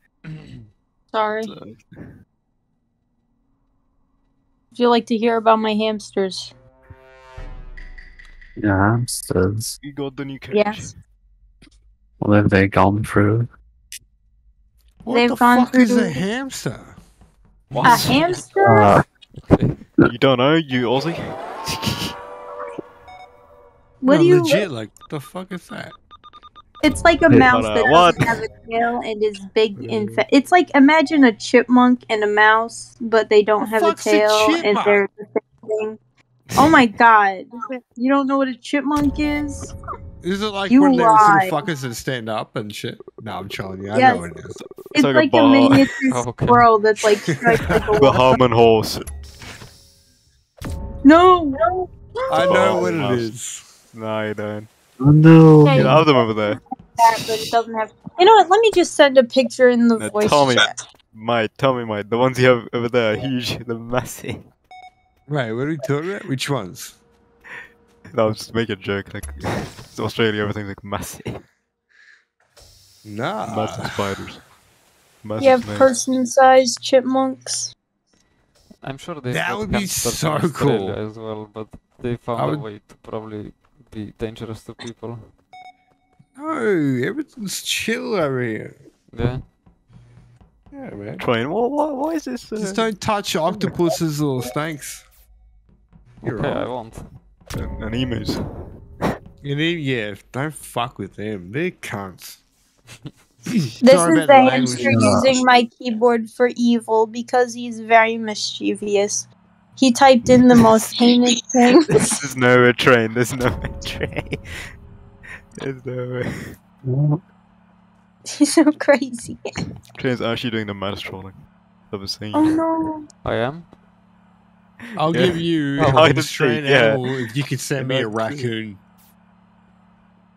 Sorry. Would you like to hear about my hamsters? Yeah, hamsters. You got the new cage. Yes. What have they gone through? What They've the gone fuck is a hamster? What? A hamster? Uh, You don't know, you Aussie? what no, do you? legit? Like, the fuck is that? It's like a mouse that what? doesn't have a tail and is big and fat. It's like imagine a chipmunk and a mouse, but they don't The have a fuck's a tail and chipmunk? they're the same thing. Oh my god! You don't know what a chipmunk is? Is it like You one of those lie. little fuckers that stand up and shit? No, I'm telling you, I Yes. know what it is. It's, like a like, a, bar. miniature oh, Okay. squirrel that's like striped like a wolf. Bahamian horse. No, no. I know Oh, what mouse. it is. No, you don't. oh no. Okay. You have them over there. That, but it doesn't have. You know what? Let me just send a picture in the Now, voice tell me. chat. Mate, tell me, mate. The ones you have over there are huge. They're massive. Wait, what are we talking about? Which ones? No, I was just making a joke. Like, it's Australia, everything's like massive. Nah. Massive spiders. Massive You have person-sized chipmunks. I'm sure they That would be so cool. as well, but they found I a would- way to probably be dangerous to people. No, everything's chill over here. Yeah. Yeah, man. Train. What, what, why is this? Uh, Just don't touch octopuses or snakes. You're okay, I right. won't. and, and emus. You need, yeah, don't fuck with them. They're cunts. This Sorry is about the the hamster using my keyboard for evil because he's very mischievous. He typed in the most heinous thing. There's no way train. There's no train. There's no way. What? He's so crazy. Train's actually doing the mass trolling. I was saying. Oh no. I am? I'll Yeah. give you Oh, a hide and restrained seek, yeah. animal if you can send me a raccoon.